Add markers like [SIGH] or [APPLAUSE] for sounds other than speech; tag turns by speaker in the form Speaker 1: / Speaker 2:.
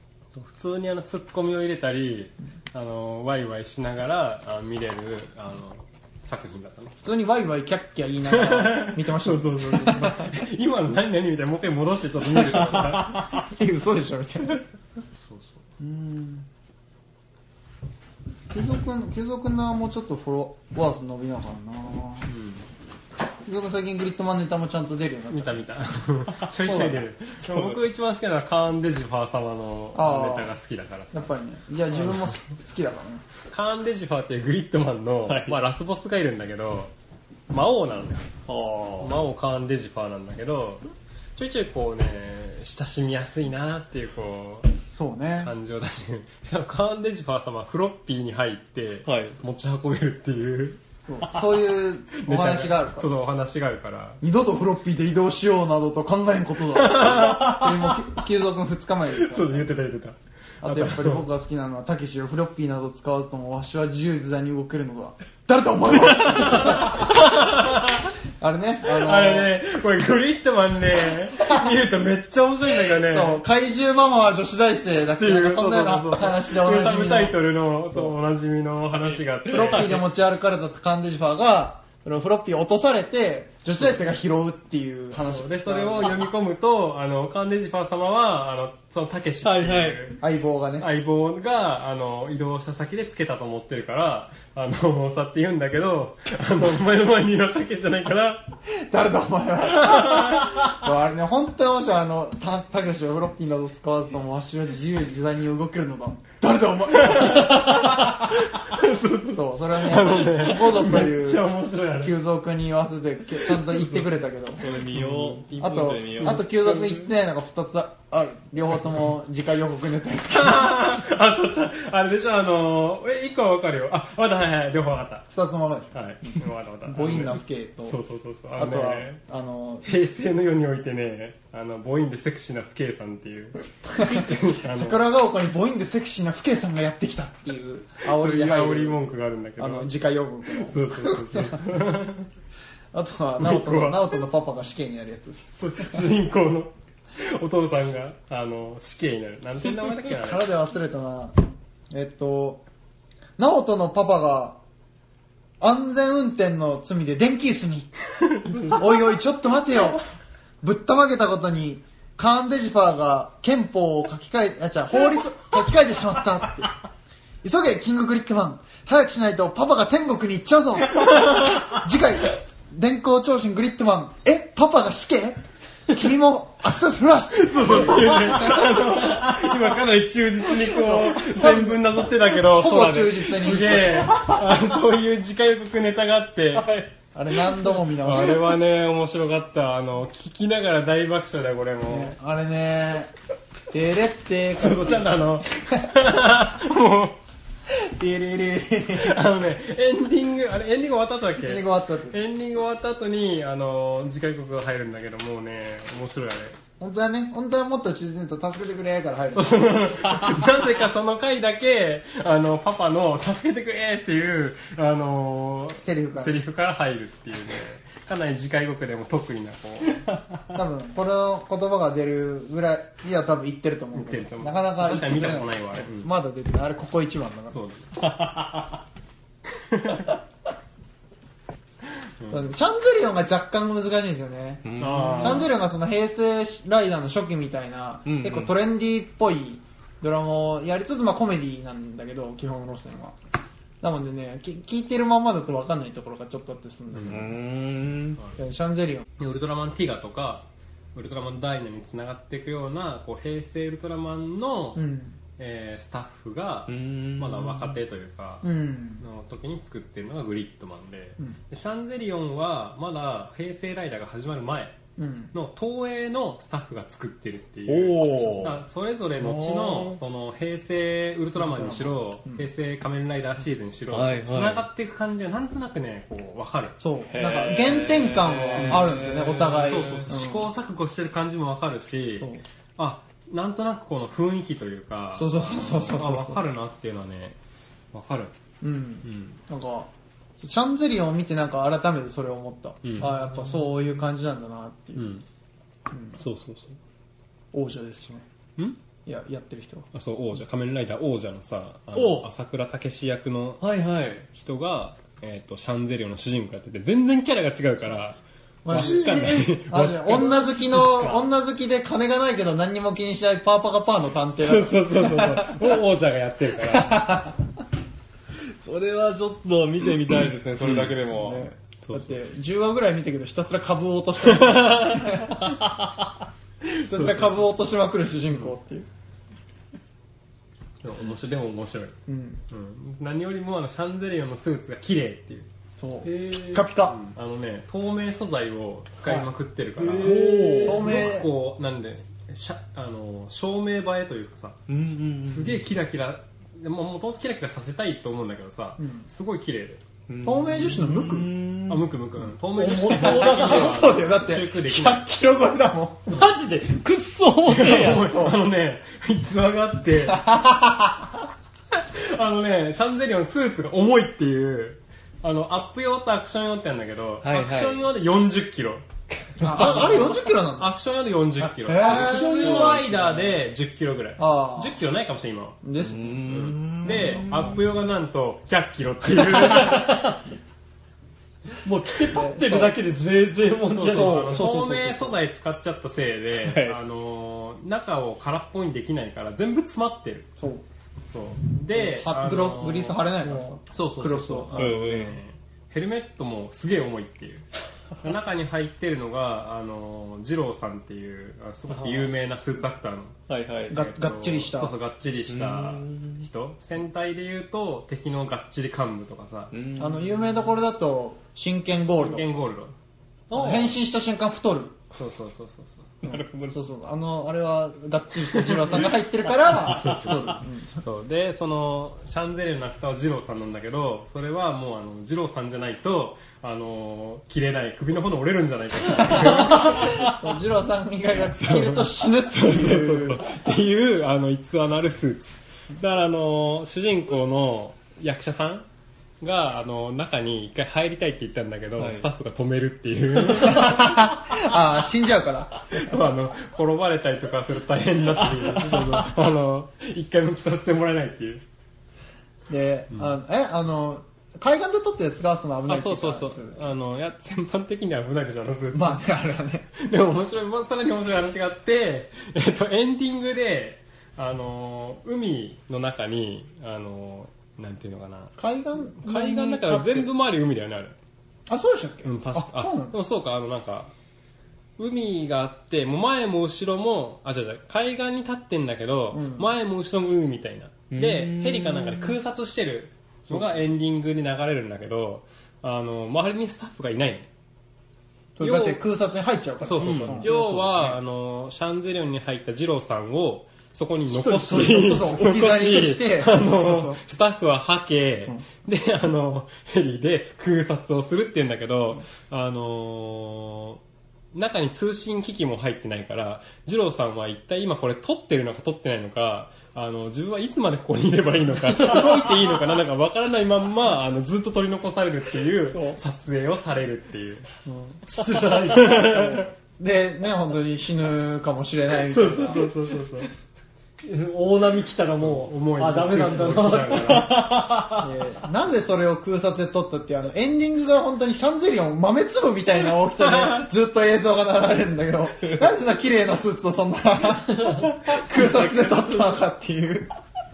Speaker 1: 普通にあのツッコミを入れたりあのワイワイしながらあ見れるあの作品だったね
Speaker 2: 普通にワイワイキャッキャ言いながら見てました
Speaker 1: そうそうそう今の何何みたいなもう一回戻してちょっと見る
Speaker 2: え嘘でしょみたいな
Speaker 1: そうそう
Speaker 2: うん継続君継続君はもうちょっとフォロワー数伸びなあかんな継続君最近グリッドマンネタもちゃんと出るようにな
Speaker 1: 見
Speaker 2: った
Speaker 1: た見たちょいちょい出るでも僕一番好きなのはカーン・デジファー様の
Speaker 2: あー
Speaker 1: ネタが好きだからさ
Speaker 2: やっぱりねいや自分も好きだからね
Speaker 1: カーン・デジファーっていうグリッドマンの、まあ、ラスボスがいるんだけど魔王なんだよ
Speaker 3: あ
Speaker 1: 魔王カーン・デジファーなんだけどちょいちょいこうね親しみやすいなっていうこう
Speaker 2: そうね
Speaker 1: 感情だししかもカーン・デジファー様はフロッピーに入って
Speaker 3: あはい
Speaker 1: 持ち運べるっていう
Speaker 2: そうそういうお話があるから
Speaker 1: そうそうお話があるから
Speaker 2: 二度とフロッピーで移動しようなどと考えんこと [LAUGHS] だ。でも、急増君二日前言った
Speaker 1: そう言ってた言ってた
Speaker 2: あとやっぱり僕が好きなのは、たけしよフロッピーなど使わずとも、わしは自由自在に動けるのだ。誰だお前は [LAUGHS] あれね、あの
Speaker 1: あれね、これグリッドマン
Speaker 2: [LAUGHS]
Speaker 1: ね、見るとめっちゃ面白いんだけどね。
Speaker 2: そう、怪獣ママは女子大生だっ
Speaker 1: って
Speaker 2: け
Speaker 1: い
Speaker 2: なん
Speaker 1: う
Speaker 2: かそんなような話でおな
Speaker 1: サ
Speaker 2: じ
Speaker 1: ブ
Speaker 2: み
Speaker 1: タ
Speaker 2: の
Speaker 1: イトルの、そう、おなじみの話があって。
Speaker 2: フロッピーで持ち歩かれたカンデジファーが、フロッピーを落とされて、女子大生が拾うっていう話。
Speaker 1: で、それを読み込むと、あの、カンデジファー様は、あの、そのたけしっていう、
Speaker 3: はいはい
Speaker 2: 相棒がね。
Speaker 1: 相棒があの移動した先でつけたと思ってるからあのさって言うんだけどあのお前の前にいるのはたけしじゃないから
Speaker 2: 誰だお前は。そうあれね、本当にもしあの、た、たけしをフロッピーなど使わずとも足を自由自在に動けるのだ。誰だお前そう、それはね、ここぞと
Speaker 1: めっち
Speaker 2: い
Speaker 1: ゃ
Speaker 2: う、
Speaker 1: 面白いあれ
Speaker 2: 急蔵君に言わせて、けちゃんと言ってくれたけど。
Speaker 3: それ見よう。ピンポ
Speaker 2: あ
Speaker 3: イント
Speaker 2: と
Speaker 3: で見よ、
Speaker 2: あと、急続行ってないのが2つある。両方とも次回予告ネタですけど。
Speaker 1: あとったあれでしょあのえ一個はわかるよあわかったはいはい両方わかっ
Speaker 2: 2つとも分か
Speaker 1: たはいわかったわか
Speaker 2: る。
Speaker 1: った
Speaker 2: ボインな不景と、
Speaker 1: そうそうそうそうあ
Speaker 2: あ
Speaker 1: の
Speaker 2: とは
Speaker 1: ね、
Speaker 2: あの、
Speaker 1: 平成の世においてねあの母音でセクシーな不敬さんって [LAUGHS] いうあの
Speaker 2: 桜ヶ丘にボインでセクシーな不景さんがやってきたっていう煽りで
Speaker 1: 煽
Speaker 2: 入
Speaker 1: り
Speaker 2: る。
Speaker 1: 文句があるんだけど
Speaker 2: あの、次回予告
Speaker 1: [LAUGHS]
Speaker 2: の。
Speaker 1: そうそうそうそう
Speaker 2: あとは、ナオト
Speaker 1: もう一個は
Speaker 2: の、ナオトのパパが死刑になるやつです。
Speaker 1: [LAUGHS] そう主人公のお父さんがあの死刑になるなんて名前だっけなあ
Speaker 2: からで忘れたな。えっと、ナオトのパパが、安全運転の罪で電気椅子に。おいおい、ちょっと待てよ。ぶったまげたことに、カーン・デジファーが憲法を書き換え、あ、じゃ法律を書き換えてしまったって。急げ、キング・グリットマン。早くしないとパパが天国に行っちゃうぞ。次回、電光超新グリットマン。え、パパが死刑君もアクセスフラッシュ
Speaker 1: れ今かなり忠実にこう全文なぞってたけど
Speaker 2: ほ
Speaker 1: そ
Speaker 2: ぼ
Speaker 1: うだね
Speaker 2: 忠実に
Speaker 1: すげえあそういう次回予告ネタがあって
Speaker 2: あれ何度も見直し
Speaker 1: あ
Speaker 2: た
Speaker 1: れはね面白かったあの聞きながら大爆笑だよこれも
Speaker 2: あれねテレって
Speaker 1: そうそうちゃんとあの [LAUGHS] もう
Speaker 2: テレレレ
Speaker 1: あのねエンディングあれエンディング終わった後だっけ
Speaker 2: エンディング終わった後です
Speaker 1: エンディング終わった後にあの次回予告が入るんだけどもうね面白いあ
Speaker 2: [LAUGHS]
Speaker 1: れ
Speaker 2: 本当はね本当はもっと忠実にと助けてくれから入る
Speaker 1: そのなぜかその回だけあのパパの「助けてくれ」っていうあの
Speaker 2: セリフから
Speaker 1: セリフから入るっていうねかなり次回予告でも得意なこう
Speaker 2: 多分この言葉が出るぐらいには多分言ってると思う
Speaker 1: 言って
Speaker 2: け
Speaker 1: ると
Speaker 2: ど
Speaker 1: 思う
Speaker 2: なかなか
Speaker 1: 確かに見たことないわあれ
Speaker 2: まだ出てないあれここ一番だか
Speaker 1: そう
Speaker 2: ら、シャンゼリオンが若干難しいんですよね、
Speaker 3: う
Speaker 1: だ、
Speaker 3: ん
Speaker 1: あ
Speaker 2: シ
Speaker 1: ー
Speaker 2: ャンゼリオンがその平成ライダーの初期みたいな、
Speaker 3: うんうん
Speaker 2: 結構トレンディーっぽいドラマをやりつつ、まあ、コメディーなんだけど基本路線はなのでねき聞いてるまんまだと分かんないところがちょっとあってすんだ
Speaker 3: う
Speaker 2: け
Speaker 3: ーん。
Speaker 2: ど、シャンゼリオン
Speaker 1: ウルトラマンティガとかウルトラマンダイナにつながっていくようなこう平成ウルトラマンの、
Speaker 2: うん
Speaker 1: えースタッフが
Speaker 3: うーん
Speaker 1: まだ若手というか、
Speaker 2: うん
Speaker 1: の時に作ってるのがグリッドマンで,、
Speaker 2: うん
Speaker 1: でシャンゼリオンはまだ平成ライダーが始まる前
Speaker 2: うん
Speaker 1: の東映のスタッフが作ってるっていう
Speaker 3: お
Speaker 1: だか
Speaker 3: ー。
Speaker 1: らそれぞれ後
Speaker 3: お
Speaker 1: の
Speaker 3: ー
Speaker 1: その平成ウルトラマンにしろ、
Speaker 2: うん
Speaker 1: 平成仮面ライダーシリーズにしろ、
Speaker 3: はいはい
Speaker 1: つながっていく感じがなんとなくねこう分かる
Speaker 2: そう
Speaker 3: へー
Speaker 2: なんか原点感はあるんですよねお互い
Speaker 1: そうそうそう試行錯誤してる感じも分かるし、
Speaker 2: そう
Speaker 1: あなんとなくこの雰囲気というか
Speaker 2: そうそうそうそうそう
Speaker 1: あ分かるなっていうのはね分かる、
Speaker 2: うん
Speaker 1: うん、
Speaker 2: なんかシャンゼリオンを見てなんか改めてそれを思った、
Speaker 1: うん
Speaker 2: ああやっぱそういう感じなんだなっていうう、
Speaker 1: んそうそうそ
Speaker 2: 王者ですしね
Speaker 1: う。ん
Speaker 2: いややってる人は
Speaker 1: あそう王者仮面ライダー王者のさあ
Speaker 3: お
Speaker 1: の朝倉武史役の
Speaker 3: はいはい。
Speaker 1: 人が、えー、とシャンゼリオの主人公やってて全然キャラが違うから
Speaker 2: マジ
Speaker 1: 分かんない
Speaker 2: あじゃあ女好きの、女好きで金がないけど何にも気にしないパーパカパーの探偵
Speaker 1: [LAUGHS] そうそ
Speaker 2: だ。
Speaker 1: うそうそうそうを王者がやってる [LAUGHS] から
Speaker 3: それはちょっと見てみたいですね、それだけでも。
Speaker 2: ね
Speaker 1: そ
Speaker 2: だ
Speaker 1: う
Speaker 2: っ
Speaker 1: そう
Speaker 2: て10話ぐらい見たけどひたすら株を落
Speaker 1: [LAUGHS]
Speaker 2: としてますひたすら株を落としまくる主人公っていう。
Speaker 1: でも面白いでも面白い、
Speaker 2: うん。
Speaker 1: うん、何よりもあのシャンゼリオのスーツが綺麗っていう
Speaker 2: そう。
Speaker 1: へー
Speaker 2: ピッカピカ。
Speaker 1: あのね透明素材を使いまくってるから、す
Speaker 3: ー
Speaker 1: ご
Speaker 2: 透明
Speaker 1: くこうなんでしゃあの照明映えというかさ
Speaker 3: うんうんうん。
Speaker 1: すげえキラキラでももともとキラキラさせたいと思うんだけどさ、
Speaker 2: うん
Speaker 1: すごい綺麗で
Speaker 2: 透明女子の無
Speaker 3: う
Speaker 2: 垢
Speaker 3: ん
Speaker 1: あ、むくむく、ん、透明女子
Speaker 4: 重そうだな
Speaker 2: そうだよ。だって
Speaker 1: 修復できない
Speaker 2: 100キロ超えだもん。
Speaker 4: マジでくっそ重てえやん
Speaker 1: あのね、逸話があって、 [LAUGHS] あのね、シャンゼリオンスーツが重いっていう、あの、アップ用とアクション用ってあるんだけど、
Speaker 3: はいは
Speaker 1: ア
Speaker 3: い
Speaker 1: クション用で40キロ。
Speaker 2: ああれ40キロなんだ。
Speaker 1: アクション用で40キロ。
Speaker 2: えー
Speaker 1: 普通のライダーで10キロぐらい。
Speaker 2: あー
Speaker 1: 10キロないかもしれん、今は。
Speaker 2: です
Speaker 3: う。ん。
Speaker 1: で、アップ用がなんと100キロっていう。
Speaker 4: もう着て立ってるだけで全然もんじゃ
Speaker 1: そう
Speaker 4: な
Speaker 1: そ
Speaker 4: い
Speaker 1: う
Speaker 2: そうそうそう
Speaker 1: 透明素材使っちゃったせいで、
Speaker 3: は
Speaker 1: あ
Speaker 3: い
Speaker 1: の中を空っぽにできないから全部詰まってる
Speaker 2: そう
Speaker 1: そうで
Speaker 2: はブロスブリース貼れないからさ
Speaker 1: そうそうそう
Speaker 2: クロスを
Speaker 1: あのね
Speaker 4: うんうん
Speaker 1: ヘルメットもすげえ重いっていう中に入ってるのがあの二郎さんっていうあすごく有名なスーツアクターの
Speaker 4: はいはい。
Speaker 2: が
Speaker 1: えと
Speaker 2: がっちりした
Speaker 1: そうそうがっちりした
Speaker 3: うん
Speaker 1: 人戦隊でいうと敵のがっちり幹部とかさ
Speaker 3: うん
Speaker 2: あの有名どころだと真剣ゴー
Speaker 1: 真
Speaker 2: ル
Speaker 1: 剣ゴールド
Speaker 2: ド変身した瞬間太る
Speaker 1: そうそうそうそうそう
Speaker 4: なるほど。
Speaker 2: そうそうあのあれはがっちりしたジローさんが入ってるから
Speaker 1: [LAUGHS]
Speaker 2: 太る、うん
Speaker 1: そうでそのシャンゼリアのアクターは二郎さんなんだけどそれはもうあの二郎さんじゃないとあの切れない首の骨折れるんじゃないかっていう
Speaker 2: そうジローさん以外が着ると死ぬっていう
Speaker 1: っていうあの逸話のあるスーツだからあの主人公の役者さんがあの中に一回入りたいって言ったんだけど、
Speaker 3: はい
Speaker 1: スタッフが止めるっていう [LAUGHS]
Speaker 2: ああ死んじゃうから
Speaker 1: そうあの転ばれたりとかすると大変だしそのあの一回も着させてもらえないっていう
Speaker 2: で、あのえあの海岸で撮ったやつがその危ない
Speaker 1: あ
Speaker 2: って
Speaker 1: そ
Speaker 2: いううか
Speaker 1: そうそうあのいや全般的には危ないでしょあのスーツ、
Speaker 2: まあねあれはね
Speaker 1: でも面白い、まあ、さらに面白い話があって、えっと、エンディングであの海の中にあのなんていうのかな
Speaker 2: 海岸
Speaker 1: 海岸だから全部周り海だよねあれ
Speaker 2: あそうでしたっけ、
Speaker 1: うん、確か
Speaker 2: あそうなん
Speaker 1: で
Speaker 2: だ
Speaker 1: もそうか、あの、なんか、海があって、もう前も後ろも、あ、違う違う、海岸に立ってんだけど、
Speaker 2: うん
Speaker 1: 前も後ろも海みたいな。で、ヘリかなんかで空撮してるのがエンディングに流れるんだけど、あの、周りにスタッフがいないの。
Speaker 2: そうだって空撮に入っちゃうから
Speaker 1: そうそうそう。
Speaker 2: ん
Speaker 1: 要は、あの、シャンゼリオンに入った二郎さんを、そこに残し、
Speaker 2: 一人そうそう置き去りにして
Speaker 1: 残
Speaker 2: そうそう
Speaker 1: あのスタッフははけ、で、あの、ヘリで空撮をするって言うんだけど、あのー中に通信機器も入ってないから、二郎さんは一体今これ撮ってるのか撮ってないのか、あの、自分はいつまでここにいればいいのか、動いていいのかな、なんかわからないまんま、あの、ずっと取り残されるっていう、撮影をされるっていう。
Speaker 4: 辛い。
Speaker 2: でね本当に死ぬかもしれないみたい
Speaker 4: そ
Speaker 2: な
Speaker 4: うそうそうそうそうそう。大波来たらもう、
Speaker 1: 思い
Speaker 4: あ、ダメなんだな。
Speaker 2: でなぜそれを空撮で撮ったっていうあのエンディングが本当にシャンゼリオン豆粒みたいな大きさ
Speaker 1: [LAUGHS]
Speaker 2: でずっと映像が流れるんだけどなんでそんな綺麗なスーツをそんな [LAUGHS] 空撮で撮ったのかっていう